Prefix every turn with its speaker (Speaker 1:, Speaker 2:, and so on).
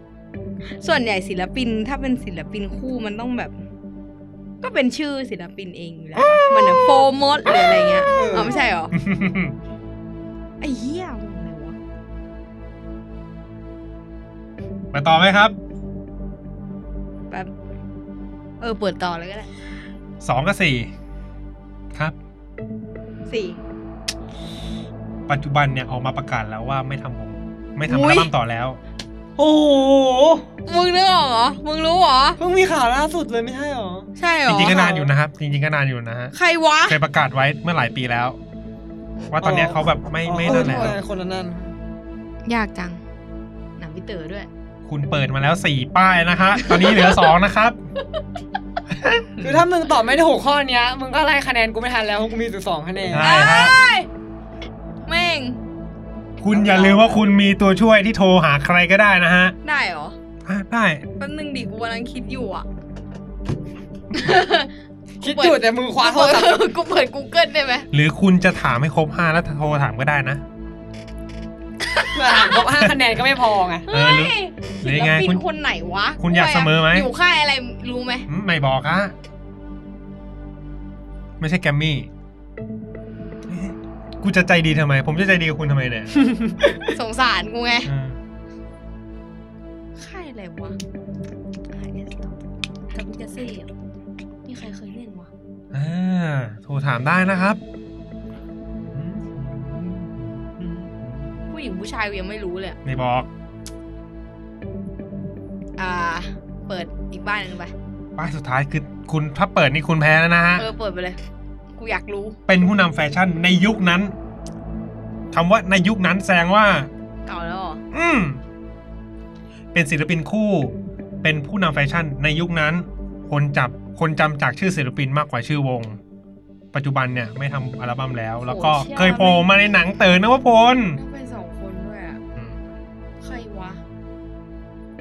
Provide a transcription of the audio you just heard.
Speaker 1: ส่วนใหญ่ศิลปินถ้าเป็นศิลปินคู่มันต้องแบบ ก็เป็นชื่อศิลปินเองอยู่แล้วเหมันโฟมดหรืออะไรเงี้ยอ๋อไม่ใช่เหรอ ไอ้เหี้ยมึงอะไรวะ
Speaker 2: ไปต่อไหมครับ
Speaker 1: แบบเออ เปิดต่อเลยก็ได้
Speaker 2: สองกับสี่ครับ
Speaker 1: สี่
Speaker 2: ปัจจุบันเนี่ยออกมาประกาศแล้วว่าไม่ทำวง ไม่ทำ
Speaker 1: อุ๊
Speaker 2: อั
Speaker 1: ย
Speaker 2: ลบั้มต่อแล้ว
Speaker 3: โอ้โห
Speaker 1: มึงนึกออกเหรอ มึงรู้เหรอ
Speaker 3: เพิ่งมีข่าวล่าสุดเลยไม่ใช่หรอ
Speaker 1: ใช่เหร
Speaker 2: จ
Speaker 1: อ
Speaker 2: ริงๆก็นานอยู่นะครับ จริงๆก็นานอยู่นะฮะ
Speaker 1: ใครวะ
Speaker 2: เคยประกาศไว้เมื่อหลายปีแล้ว ว่าตอนเนี้ยเขาแบบไม่ไม่
Speaker 3: อ๋อ
Speaker 2: นั่นแล้ว
Speaker 3: เออคนละนั่น
Speaker 1: ยากจัง หนังพี่เต๋อด้วย
Speaker 2: คุณเปิดมาแล้วสี่ป้ายนะฮะ ตอนนี้เหลือสองนะครับ
Speaker 3: คือถ้ามึงตอบไม่ได้หกข้อเนี้ย มึงก็ไล่คะแนนกูไม่ทันแล้วเพราะกูมีสิบสองคะแนน
Speaker 2: ใช่ฮะ
Speaker 1: แม่ง
Speaker 2: คุณอย่าลืมว่าคุณมีตัวช่วยที่โทรหาใครก็ได้นะฮะ
Speaker 1: ได้เหรอ
Speaker 2: อ่ะได้
Speaker 1: แป๊บนึงดิกูกำลังคิดอยู่อ่ะ
Speaker 3: คิด คิดอยู่แต่มือคว้าโทรศัพท์
Speaker 1: กูเปิด Google ได้ไหม
Speaker 2: หรือคุณจะถามให้ครบห้าแล้วโทรถามก็ได้นะ
Speaker 3: ครบห้าคะแนนก็ไม่พอไง
Speaker 2: เออหรือ
Speaker 1: เฮ้ย
Speaker 2: หรือยังไง
Speaker 1: ศิลปิ
Speaker 2: คุณ
Speaker 1: นคนไหนวะ
Speaker 2: คุณอยากเสมอไหม
Speaker 1: ยู่ค่ายอะไรรู้ไหม
Speaker 2: อืมไม่บอกอะไม่ใช่แกมมี่เอ๊ะกูจะใจดีทำไม ผมจะใจดีกับคุณทำไมเนี่ย
Speaker 1: สงสารกูไง
Speaker 2: อืม
Speaker 1: ค่ายอะไรวะค่ายเอสกับมิกาซี่เหรอมีใครเคยเล่นวะ
Speaker 2: อ่าโทรถามได้นะครับอืม
Speaker 1: ผู้หญิงผู้ชายกูยังไม่รู้เลยอะ
Speaker 2: ไม่บอก
Speaker 1: อ่า เปิดอีกบ้านหนึ่งไป
Speaker 2: ป้ายสุดท้ายคือคุณถ้าเปิดนี่คุณแพ้แล้วนะฮะ
Speaker 1: เออ เปิดไปเลย กูอยากรู้
Speaker 2: เป็นผู้นำแฟชั่นในยุคนั้นคำว่าในยุคนั้นแสดงว่า
Speaker 1: เก่าแล้วเหรอ
Speaker 2: อืม เป็นศิลปินคู่ เป็นผู้นำแฟชั่นในยุคนั้น คนจับคนจำจากชื่อศิลปินมากกว่าชื่อวง ปัจจุบันเนี่ยไม่ทำอัลบั้มแล้ว แล้วก็เคยโผล่มาในหนังเต๋อนวพล
Speaker 1: น่าเป็นสองคนด้วยอะ
Speaker 2: อืม
Speaker 1: ใครวะ